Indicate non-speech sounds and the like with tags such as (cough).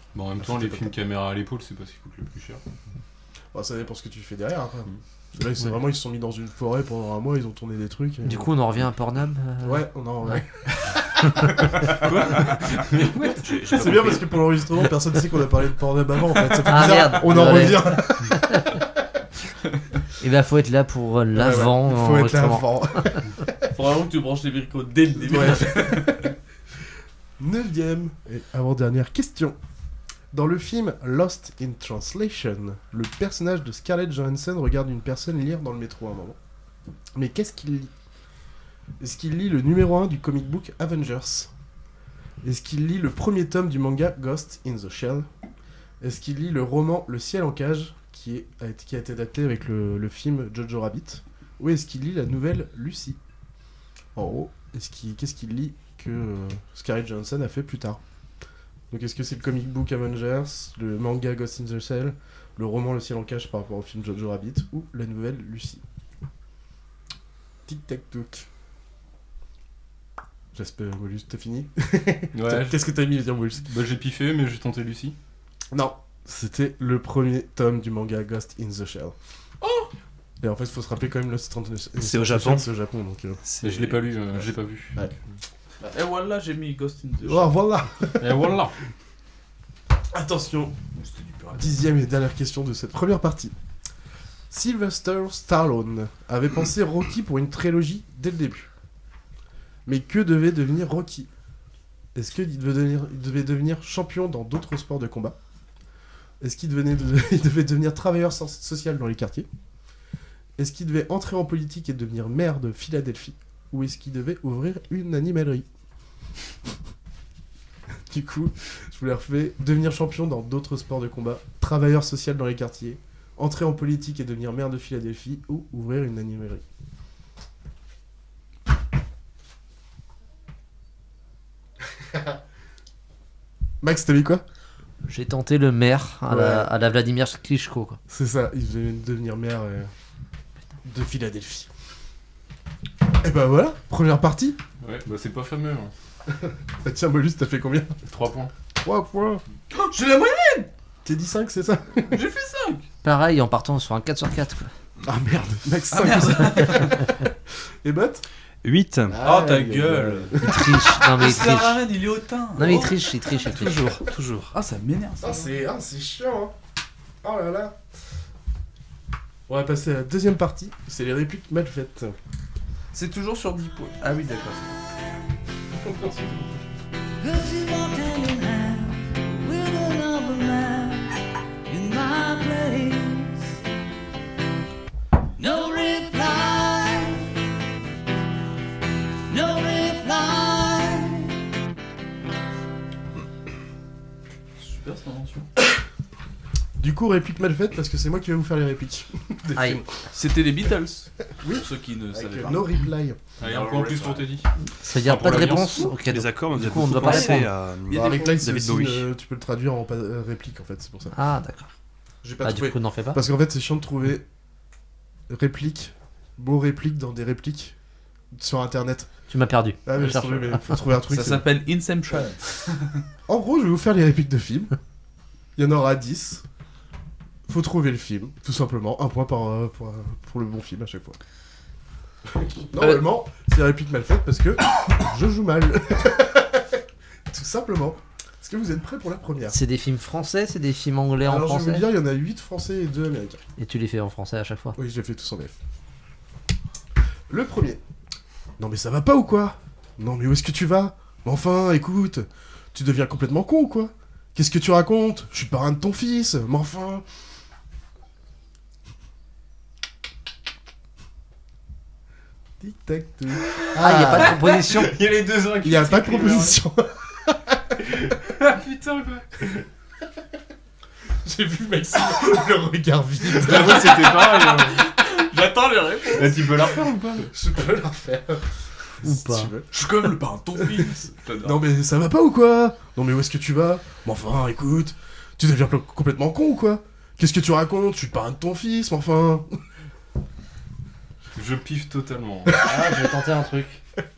Bon, en même Ah, temps, les c'était films caméra à l'épaule, c'est pas ce qui coûte le plus cher. Enfin, ça dépend ce que tu fais derrière, hein. après. Là, ils sont vraiment, ils se sont mis dans une forêt pendant un mois, ils ont tourné des trucs. et- Du coup, on en revient à Pornhub. euh, Ouais, non, (laughs) ouais. J'ai- j'ai pas C'est bien compris. parce que pour l'enregistrement, personne ne sait qu'on a parlé de Pornhub avant, en fait. Ça fait Ah, bizarre. merde. On en Désolé. revient. (laughs) Et ben, faut être là pour euh, l'avant. Il faut être là enregistrement. (laughs) avant. Faudra vraiment que tu branches les bricots dès le début. (laughs) Neuvième et avant-dernière question. Dans le film Lost in Translation, le personnage de Scarlett Johansson regarde une personne lire dans le métro à un moment. Mais qu'est-ce qu'il lit Est-ce qu'il lit le numéro 1 du comic book Avengers Est-ce qu'il lit le premier tome du manga Ghost in the Shell Est-ce qu'il lit le roman Le ciel en cage, qui, est- a, été, qui a été adapté avec le, le film Jojo Rabbit Ou est-ce qu'il lit la nouvelle Lucie En gros, est-ce qu'il- qu'est-ce qu'il lit que euh, Scarlett Johansson a fait plus tard Donc est-ce que c'est le comic book Avengers, le manga Ghost in the Shell, le roman Le ciel en cache par rapport au film Jojo Rabbit ou la nouvelle Lucie Tic tac toc. J'espère, Molus, t'as fini (laughs) Ouais. Qu'est-ce que t'as mis à dire, Molus Bah, j'ai piffé, mais j'ai tenté Lucie. Non, c'était le premier tome du manga Ghost in the Shell. Et en fait, il faut se rappeler quand même le C'est au Japon. C'est au Japon, donc. euh, Mais je l'ai pas lu, euh, je l'ai pas vu. Ouais. Bah, Et voilà, j'ai mis Ghost in the Oh, voilà Eh, Et voilà Attention, dixième et dernière question de cette première partie. Sylvester Stallone avait pensé Rocky pour une trilogie dès le début. Mais que devait devenir Rocky Est-ce qu'il devait devenir, il devait devenir champion dans d'autres sports de combat Est-ce qu'il devenait (laughs) de- il devait devenir travailleur so- social dans les quartiers Est-ce qu'il devait entrer en politique et devenir maire de Philadelphie Ou est-ce qu'il devait ouvrir une animalerie Du coup, je vous les refais. Devenir champion dans d'autres sports de combat, travailleur social dans les quartiers, entrer en politique et devenir maire de Philadelphie ou ouvrir une animalerie. Max, t'as mis quoi J'ai tenté le maire à, la, Ouais. à la Vladimir Klitschko. Quoi. C'est ça, il devait devenir maire euh, de Philadelphie. Et bah voilà, première partie. Ouais, bah c'est pas fameux. Hein. Bah tiens, Molus, t'as fait combien 3 points. 3 points. Oh, J'ai la moyenne T'es dit 5, c'est ça J'ai fait 5 Pareil, en partant sur un 4 sur 4. Quoi. Ah (laughs) merde, Max 5. Et Bot 8. Ah, Oh, ta gueule. Il triche. non, mais il Ça triche. ramène, il est hautain Non, mais il Oh. triche, il triche, il triche. Toujours, toujours. Ah, ça m'énerve ça Ah, c'est ah, c'est chiant, hein. Oh là là. On va passer à la deuxième partie, c'est les répliques mal faites. C'est toujours sur 10 points. Ah oui, d'accord. Cause you walked hand in hand with another man in my place. No reply. No reply. Super cette invention. (coughs) Du coup, répliques mal faites parce que c'est moi qui vais vous faire (laughs) les répliques. Des Aïe. films. C'était les Beatles. Oui. Pour ceux qui ne Avec savaient euh, pas. Ah, no reply. Allez, un point en plus pour Teddy. Ça veut dire Ah, pas pour de l'alliance. réponse Ok, Les donc- accords, on Du a coup, on doit pas penser répondre. à. Il y a Bah, des reply, c'est David aussi Bowie. une- tu peux le traduire en pa- euh, réplique en fait, c'est pour ça. Ah, d'accord. J'ai pas Bah, trouvé. du coup, n'en fais pas. Parce qu'en fait, c'est chiant de trouver réplique, mot réplique dans des répliques sur internet. Tu m'as perdu. Ah, mais Je j'ai cherche. trouvé, mais faut trouver un truc. Ça c'est- s'appelle Inception. (laughs) (laughs) En gros, je vais vous faire les répliques de films. Il y en aura 10. Faut trouver le film, tout simplement. Un point par, euh, pour, euh, pour le bon film à chaque fois. Normalement, c'est les répliques mal faites parce que (coughs) je joue mal. (laughs) tout simplement. Est-ce que vous êtes prêts pour la première C'est des films français, c'est des films anglais en Alors, je vais français. vous dire, il y en a 8 français et 2 américains. Et tu les fais en français à chaque fois. Oui, je l'ai fait tous en F. Le premier. Non mais ça va pas ou quoi Non mais où est-ce que tu vas Mais Enfin, écoute, tu deviens complètement con ou quoi Qu'est-ce que tu racontes Je suis le parrain de ton fils, mais enfin... Tic-tac-toe. Ah, il n'y a pas de proposition. (laughs) Il y a les deux uns Il n'y a pas de proposition. (laughs) (laughs) Ah putain, quoi. J'ai vu Maxime (laughs) le regard vide. J'avoue, c'était (laughs) euh, pareil. J'attends les réponses. Là, tu peux la refaire ou pas Je peux le refaire. Ou Si tu pas. veux. Je suis comme le parrain de ton fils. Non mais ça va pas ou quoi Non mais où est-ce que tu vas Mais enfin, écoute, tu deviens pl- complètement con ou quoi Qu'est-ce que tu racontes Je suis le parrain de ton fils, mais enfin Je piffe totalement. Ah, je vais tenter un truc.